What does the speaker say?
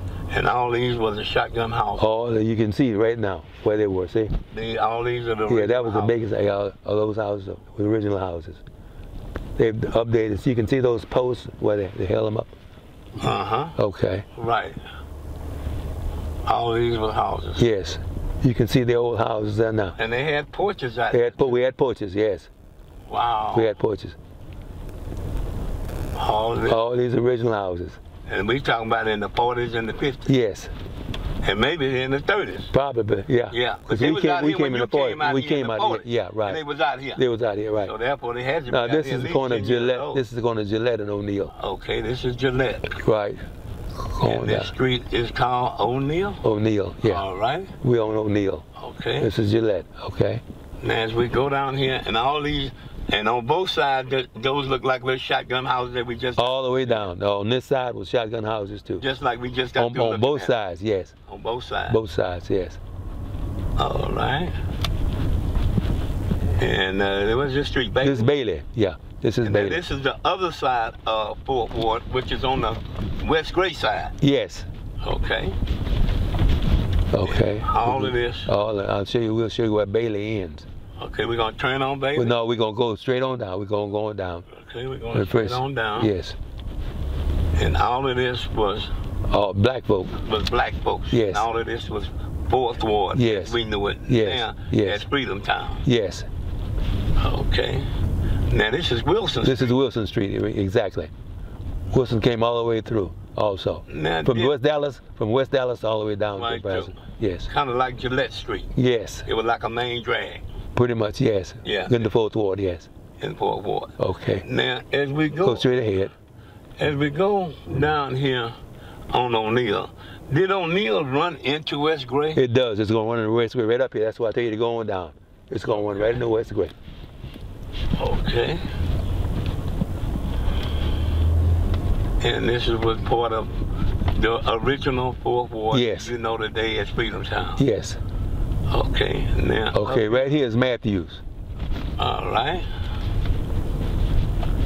And all these was a shotgun house. All you can see right now where they were. See? The, all these are the Yeah, that was the biggest uh, of those houses, the original houses. They've updated, so you can see those posts where they, they held them up. Uh-huh, Okay. right. All these were houses. Yes. You can see the old houses there now. And they had porches out They there. had, po- we had porches, yes. Wow. We had porches. all. All these original houses. And we talking about in the 40s and the 50s. Yes. And maybe in the 30s. Probably, yeah. Yeah. Because we came, out we here came in the 40s. came out We came out 40s. here. Yeah, And right. they was out here. They was out here, right. So therefore they had to be Now this is going to Gillette. This is going to Gillette and O'Neill. Okay, this is Gillette. Right. And this down. street is called O'Neill. O'Neill, yeah. All right. We on O'Neill. Okay. This is Gillette, okay? Now as we go down here, and all these, and on both sides, those look like little shotgun houses that we just, All the way down. On this side was shotgun houses too. just like we just got On, on both at. sides, yes. On both sides. Both sides, yes. All right. And uh, there was this street. Bailey. This is Bailey, yeah. This is And Bailey. this is the other side of Fourth Ward, which is on the West Gray side. Yes. Okay. Okay. All of this. All I'll show you. We'll show you where Bailey ends. Okay, we're gonna turn on baby. Well, no, we're gonna go straight on down. We're gonna go on down. Okay, we're gonna At straight on down. Yes. And all of this was All black folks. was black folks. Yes. And all of this was Fourth Ward. Yes. We knew it. Yes. Now, Yes. At Freedom Town. Yes. Okay. Now this is Wilson. This is Wilson Street. Exactly. Wilson came all the way through. Also. Now, From did- West Dallas, from West Dallas all the way down Right to through. Yes. kind of like Gillette Street. Yes. It was like a main drag Pretty much. Yes. Yeah. In the fourth ward. Yes. in the fourth Ward. Okay. Now, as we Go go, straight ahead. as we go down here, on O'Neill. Did O'Neill run into West Gray? It does. It's going to run in the West Gray right up here. That's why I tell you to go on down. It's going to run right in the West Gray. Okay. And this is was part of the original Fourth Ward. Yes. You know today as Freedomtown. Yes. Okay. Now. Okay, right here is Matthews. All right.